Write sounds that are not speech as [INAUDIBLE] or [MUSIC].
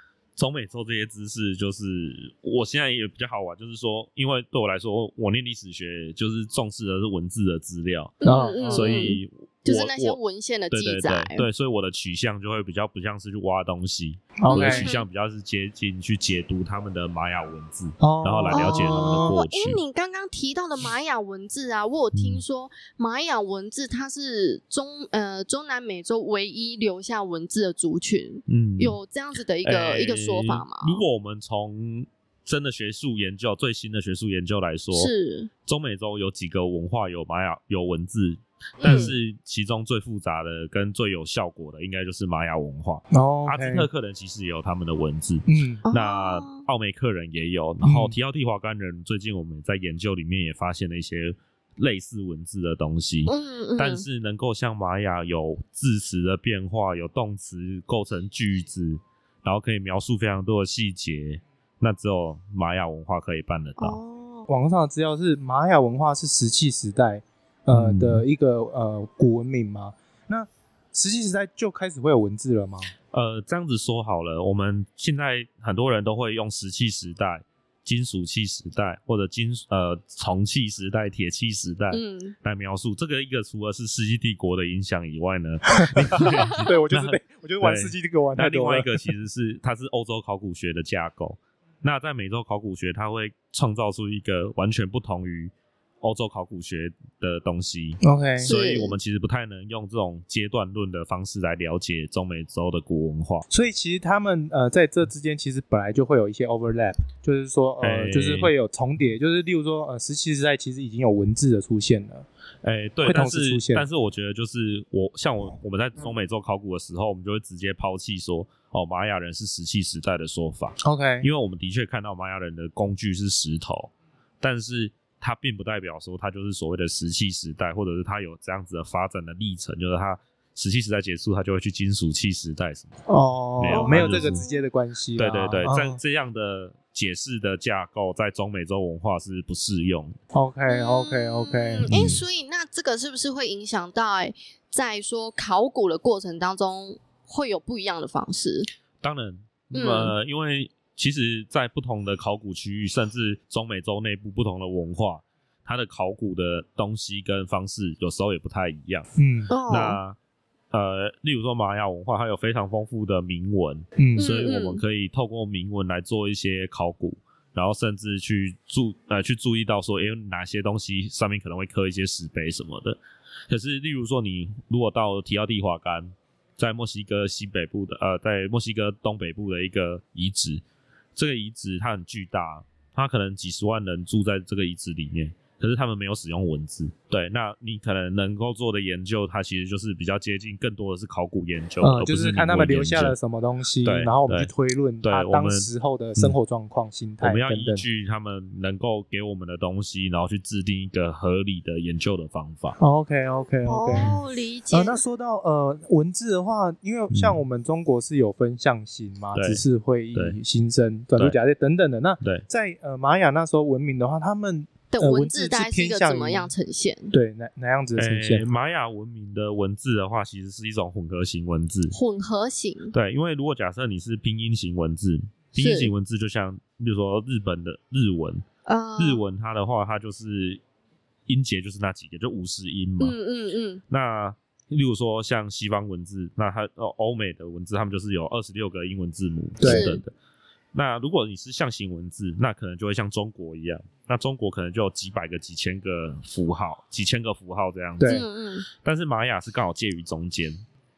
中美洲这些知识，就是我现在也比较好玩，就是说，因为对我来说，我念历史学就是重视的是文字的资料，那嗯嗯所以我就是那些我文献的对记对载，对对，所以我的取向就会比较不像是去挖东西，我的 OK，取向比较是接近去解读他们的玛雅文字。然然后来了解他们的过哦，去嗯因为你刚刚提到的玛雅文字啊，我有听说玛雅文字它是中呃中南美洲唯一留下文字的族群，嗯，有这样子的一一个、一个说法吗？如果我们从真的学术研究最新的学术研究来说，是，中美洲有几个文化有玛雅有文字，嗯但是其中最复杂的跟最有效果的，应该就是玛雅文化。哦，阿兹特克人其实也有他们的文字，嗯哦嗯那奥美克人也有，然后提奥蒂华干人最近我们在研究里面也发现了一些类似文字的东西。嗯嗯，但是能够像玛雅有字词的变化，有动词构成句子，然后可以描述非常多的细节，那只有玛雅文化可以办得到。哦，网上的资料是玛雅文化是石器时代呃嗯的一个呃古文明嘛？那石器时代就开始会有文字了吗？呃，这样子说好了，我们现在很多人都会用石器时代、金属器时代或者金呃铜器时代、铁器时代。嗯，来描述这个一个，除了是世纪帝国的影响以 [LAUGHS] 外呢， [LAUGHS] 对我就是嗯那被，我就是玩对世纪这个玩那太另多外一了。个其实是它是欧洲考古学的架构。嗯那在美洲考古学，它会创造出一个完全不同于欧洲考古学的东西， OK，是所以我们其实不太能用这种阶段论的方式来了解中美洲的古文化。所以其实他们呃在这之间其实本来就会有一些 overlap，就是说呃哎就是会有重叠，就是例如说呃石器时代其实已经有文字的出现了，哎、对会，但同时出是现但是我觉得就是我像我我们在中美洲考古的时候，我们就会直接抛弃说哦玛雅人是石器时代的说法， OK，因为我们的确看到玛雅人的工具是石头，但是它并不代表说它就是所谓的石器时代，或者是它有这样子的发展的历程，就是它石器时代结束，它就会去金属器时代什么的。哦没有没有它就这个是直接的关系对啦，对对，哦这这样的解释的架构在中美洲文化是不适用的。 OK OK OK，哎、嗯诶所以那这个是不是会影响到哎、在说考古的过程当中会有不一样的方式？当然，嗯呃，因为其实，在不同的考古区域，甚至中美洲内部不同的文化，它的考古的东西跟方式有时候也不太一样。嗯哦，那呃，例如说玛雅文化，它有非常丰富的铭文，嗯所以我嗯们可以透过铭文来做一些考古，然后甚至去注呃去注意到说，诶、哪些东西上面可能会刻一些石碑什么的。可是，例如说你如果到提奥蒂华干，在墨西哥西北部的呃，在墨西哥东北部的一个遗址，这个遗址它很巨大，它可能几十万人住在这个遗址里面。可是他们没有使用文字，对，那你可能能够做的研究，它其实就是比较接近，更多的是考古研究，而呃不就是是铭看他们文留研下究了什么东西，对然后我们去对推论对他我当们嗯时候的生活状况、心我态们要等依等。据他们能够给我们的东西，然后去制定一个合理的研究的方法。 OK OK OK，哦，理解。呃，那说到呃文字的话，因为像嗯我们中国是有分象形嘛，对指示会议、对新生、转注对假列等等的。那对在呃玛雅那时候文明的话，他们的呃文文字字大概是是一偏个向怎么于样呈现？对哪哪样子的呈现诶？玛雅文明的文字的话，其实是一种混合型文字。混合型，对，因为如果假设你是拼音型文字，拼音是型文字就像，比如说日本的日文，呃，日，文它的话，它就是音节就是那几个，就五十音嘛。嗯嗯那例如说像西方文字，那它呃欧美的文字，他们就是有二十六个英文字母对等等的。那如果你是象形文字，那可能就会像中国一样，那中国可能就有几百个、几千个符号、几千个符号这样子。嗯对嗯嗯，但是玛雅是刚好介于中间，